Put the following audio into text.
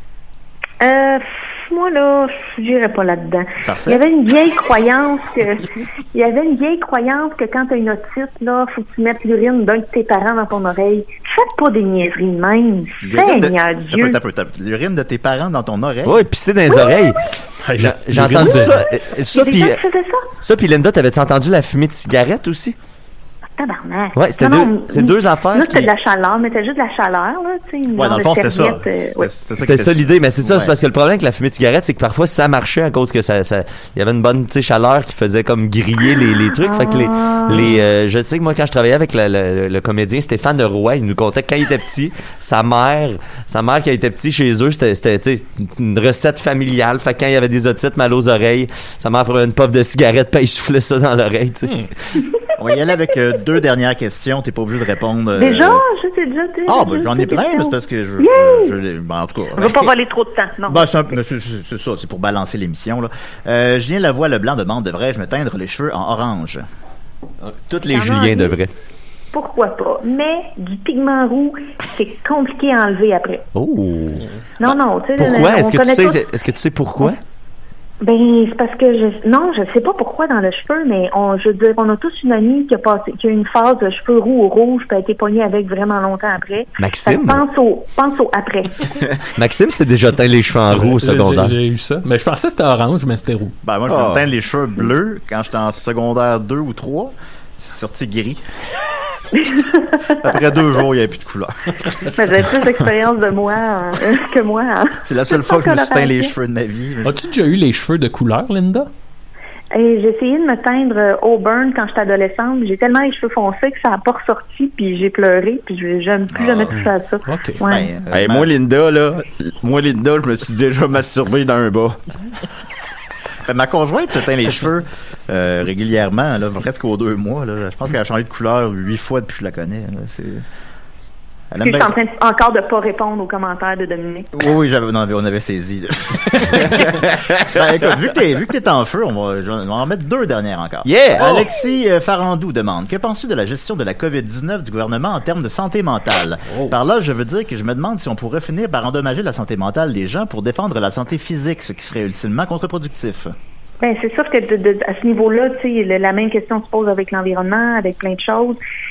Euh, pff, moi, là, j'irai pas là-dedans. Parfait. Il y avait une vieille croyance que, il y avait une vieille croyance que quand t'as une otite, là, faut que tu mettes l'urine d'un de tes parents dans ton oreille. Faites pas des niaiseries de même. L'urine de- Seigneur T'as Dieu. Oh. peu, t'as peu, t'as peu. L'urine de tes parents dans ton oreille. Ouais, pisser dans les oreilles. Hey, J'ai- j'ai- J'ai entendu j'ai- ça. euh, Il y Ça, a des puis gens qui faisaient ça? ça, puis Linda, t'avais-tu entendu la fumée de cigarette aussi? Tabarnak. Ouais, c'était Non, deux- non, c'est deux affaires Là, c'était qui- de la chaleur, mais c'était juste de la chaleur, là, tu sais. une Ouais, dans genre le de fond, c'était ça. serviette, euh, C'était ouais. c'était C'était que ça tu- l'idée, mais c'est ça, Ouais. c'est parce que le problème avec la fumée de cigarette, c'est que parfois ça marchait à cause que ça, ça- il y avait une bonne petite chaleur qui faisait comme griller les, les trucs. Fait que les, les, euh, je sais que moi quand je travaillais avec la- la- le, le comédien Stéphane de Roy, il nous contait que quand il était petit, sa mère, sa mère quand il était petit chez eux, c'était, c'était, tu sais, une recette familiale. Fait que quand il y Hmm. avait des otites mal aux oreilles, sa mère prenait une puff de cigarette, puis il soufflait ça dans l'oreille. tu sais. on va y aller avec euh, deux dernières questions. T'es pas obligé de répondre. euh, Déjà, je sais déjà. tu sais, Ah, j'ai ben, déjà j'en ai ces plein, questions. mais c'est parce que je. Yay! je- je- ben, en tout cas. On ne va pas voler trop de temps, non. Ben, c'est un peu- mais c'est- c'est c'est ça, c'est pour balancer l'émission. là. Euh, Julien Lavoie Leblanc demande devrais-je me teindre les cheveux en orange Toutes les Ça va, Juliens oui. devraient. Pourquoi pas? Mais du pigment roux, c'est compliqué à enlever après. Oh! Non, non, tu sais, Pourquoi? Euh, on Est-ce que, tu connaît tous- sais, est-ce que tu sais pourquoi? Ben, c'est parce que je. Non, je sais pas pourquoi dans le cheveu, mais on, je veux dire, on a tous une amie qui a, passé, qui a eu une phase de cheveux roux ou rouge, puis a été pognée avec vraiment longtemps après. Fait que Maxime? pense au, pense au après. Maxime s'est déjà teint les cheveux en roux au J'ai- secondaire. J'ai eu ça. Mais je pensais que c'était orange, mais c'était roux. Ben, moi, je vais Ah. me teindre les cheveux bleus quand j'étais en secondaire 2 ou 3. C'est sorti gris. Après deux jours, il n'y avait plus de couleur. Mais J'ai plus d'expérience de moi hein, que moi. hein. C'est la seule Sans fois que je me suis teint les coloration. cheveux de ma vie. As-tu déjà eu les cheveux de couleur, Linda? Et j'ai essayé de me teindre euh, au burn quand j'étais adolescente. J'ai tellement les cheveux foncés que ça n'a pas ressorti, puis j'ai pleuré, puis je j'aime plus jamais toucher à ça. Ok. Ouais. Ah. Ben, euh, Hey, moi, Linda, là, moi, Linda, je me suis déjà masturbé dans un bas. Ben, ma conjointe se teint les cheveux euh, régulièrement, là, presque aux deux mois. Là. Je pense qu'elle a changé de couleur huit fois depuis que je la connais. là. C'est- Elle aime Puis je bien suis en ça. train de- encore de pas répondre aux commentaires de Dominique. Oui, oui, j'avais- on avait, on avait saisi. là. Ben, écoute, vu que t'es, vu que t'es en feu, on va, je vais- on va en mettre deux dernières encore. Yeah! Oh! Alexis euh, Farandou demande Que penses-tu de la gestion de la COVID-19 du gouvernement en termes de santé mentale Par là, je veux dire que je me demande si on pourrait finir par endommager la santé mentale des gens pour défendre la santé physique, ce qui serait ultimement contre-productif. Ben, c'est sûr que de- de- à ce niveau-là, tu sais, le- la même question se pose avec l'environnement, avec plein de choses.